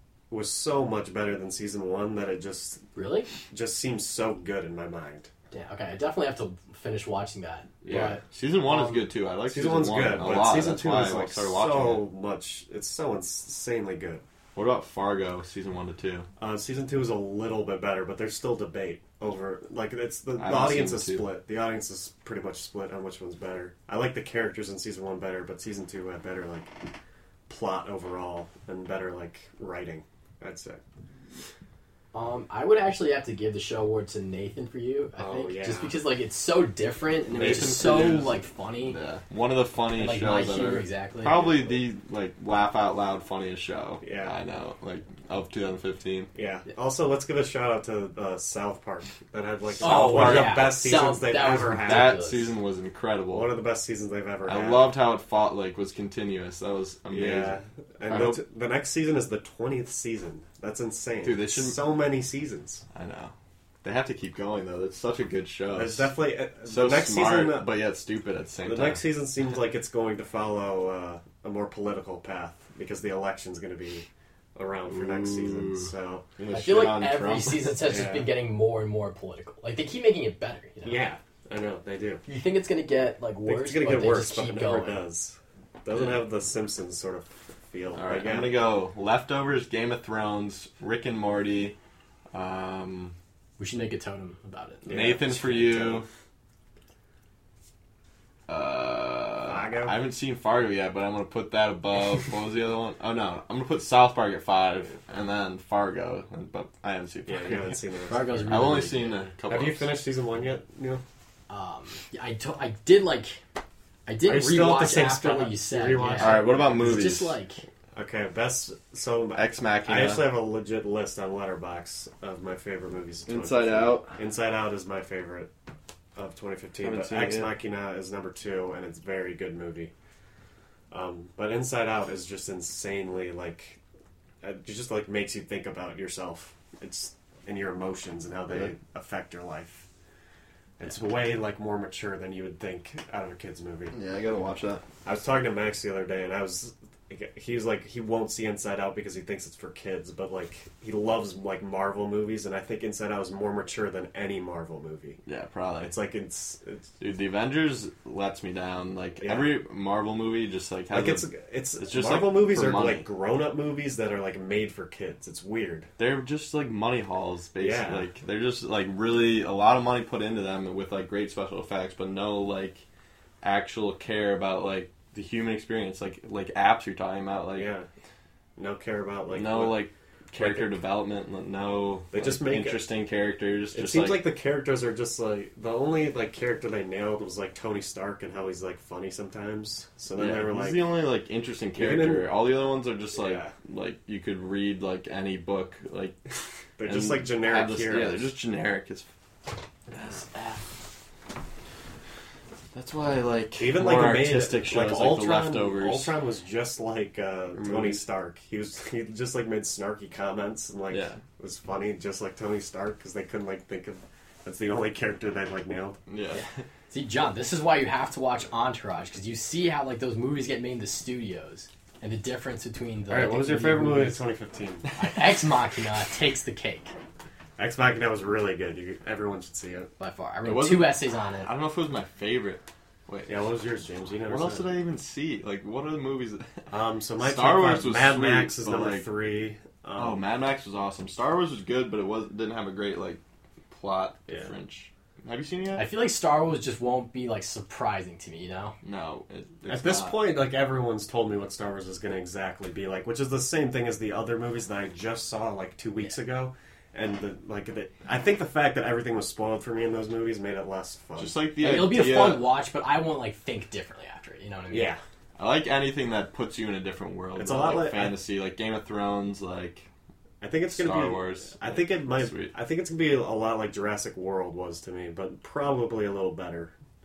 was so much better than season one that it just Really? just seems so good in my mind. Yeah. Okay. I definitely have to finish watching that. But season one is um, good too. I like season, one's one good, a but lot. season That's two why is I like started watching it. so much. It's so insanely good. What about Fargo? Season one to two. Uh, season two is a little bit better, but there's still debate over like it's the, the haven't audience seen is two. split. The audience is pretty much split on which one's better. I like the characters in season one better, but season two had better like plot overall and better like writing. I'd say. um, I would actually have to give the show award to Nathan for you. I Oh, think yeah. just because like it's so different and it's Nathan just so Cruz. like funny. Yeah, one of the funniest Like my shows humor ever. exactly. Probably the like laugh out loud funniest show. Yeah. I know. Like of 2015. Yeah. Also, let's give a shout out to uh, South Park that had like Oh, South Park, yeah. the best seasons South- they've that was ever had. ridiculous. That season was incredible. One of the best seasons they've ever had. I loved how it fought like was continuous. That was amazing. Yeah, and I the, hope- t- the next season is the twentieth season. That's insane, Dude, they should- So many seasons. I know. They have to keep going though. That's such a good show. There's definitely uh, so the next smart, season. but yet stupid at the same the time. next season seems like it's going to follow uh, a more political path because the election's going to be around for next season. Ooh. So I'm gonna I feel shit like on every Trump. season has Yeah. just been getting more and more political. Like they keep making it better. You know? yeah, I know they do. You think it's gonna get like I think worse? it's going to but get they worse, just but keep it never going. does. Doesn't have the Simpsons sort of feel. All right, Like, yeah. I'm gonna go leftovers, Game of Thrones, Rick and Morty, um, We should make a totem about it. Yeah. Nathan for you. Uh, Fargo? I haven't seen Fargo yet, but I'm gonna put that above. what was the other one? Oh no, I'm gonna put South Park at five, and then Fargo. and- But I haven't seen Yeah, Fargo. you haven't yet. seen those. Fargo's really, I've only really good. seen a couple. Have you episodes. finished season one yet, Neil? Um, yeah, I to- I did like, I did Are you rewatch still at the same after spot? what you You said. rewatched? yeah. All right, what about It's movies? Just like Okay, best. So Ex Machina. I actually have a legit list on Letterbox of my favorite movies. of Inside 2015. Out. Inside Out is my favorite of 2015, Haven't but seen it Ex yet. Machina is number two, and it's a very good movie. Um, but Inside Out is just insanely like, uh, it just like makes you think about yourself. It's and your emotions and how they Yeah. affect your life. It's way like more mature than you would think out of a kids movie. Yeah, I gotta watch that. I was talking to Max the other day, and I was he's like he won't see Inside Out because he thinks it's for kids, but like he loves like Marvel movies, and I think Inside Out is more mature than any Marvel movie. Yeah, probably. It's like it's, it's Dude, the Avengers lets me down. Like Yeah. every Marvel movie, just like has like it's a- it's, it's just, Marvel like, movies for are money. like grown up movies that are like made for kids. It's weird. they're just like money hauls, basically. Yeah. Like they're just like really a lot of money put into them with like great special effects, but no like actual care about like the human experience, like like apps you're talking about, like Yeah, no care about like no what- like character development, no They like, just make- interesting characters. It just seems like, the characters are just like the only like character they nailed was like Tony Stark and how he's like funny sometimes. So then yeah, they were he's like, the only like interesting Even in- character. All the other ones are just like Yeah. like you could read like any book like they're and just like have generic this- heroes. Yeah, they're just generic. It's that's why I like Even more like artistic made, shows like, like, Ultron, The Leftovers. Mm-hmm. Ultron was just like uh, Tony movie. Stark. He was he just like made snarky comments and like Yeah. was funny, just like Tony Stark, because they couldn't like think of. That's the only character they like nailed. Yeah, see, John, this is why you have to watch Entourage because you see how like those movies get made in the studios and the difference between the. All right, like, what was your indie favorite movie of movies. 2015? Ex Machina takes the cake Ex Machina was really good. You, everyone should see it. by far. I It wrote wasn't- two essays on I it. don't know if it was my favorite. Wait, Yeah, what was yours, James? You never what else said. did I even see? Like, what are the movies? That... Um, so my Star top Wars five- was Mad sweet, Max is but, number like- three. Um, oh, Mad Max was awesome. Star Wars was good, but it was didn't have a great like plot Yeah. difference. Have you seen it yet? I feel like Star Wars just won't be like surprising to me, you know. No. It, it's At this not. point, like everyone's told me what Star Wars is going to exactly be like, which is the same thing as the other movies that I just saw like two weeks ago, and the, like the, I think the fact that everything was spoiled for me in those movies made it less fun. just like the Like, it'll be a idea- fun watch, but I won't like think differently after it. You know what I mean? yeah, I like anything that puts you in a different world. It's a lot like, like- fantasy, like Game of Thrones, like I think it's going to be Star Wars. I think it might. Sweet. I think it's going to be a lot like Jurassic World was to me, but probably a little better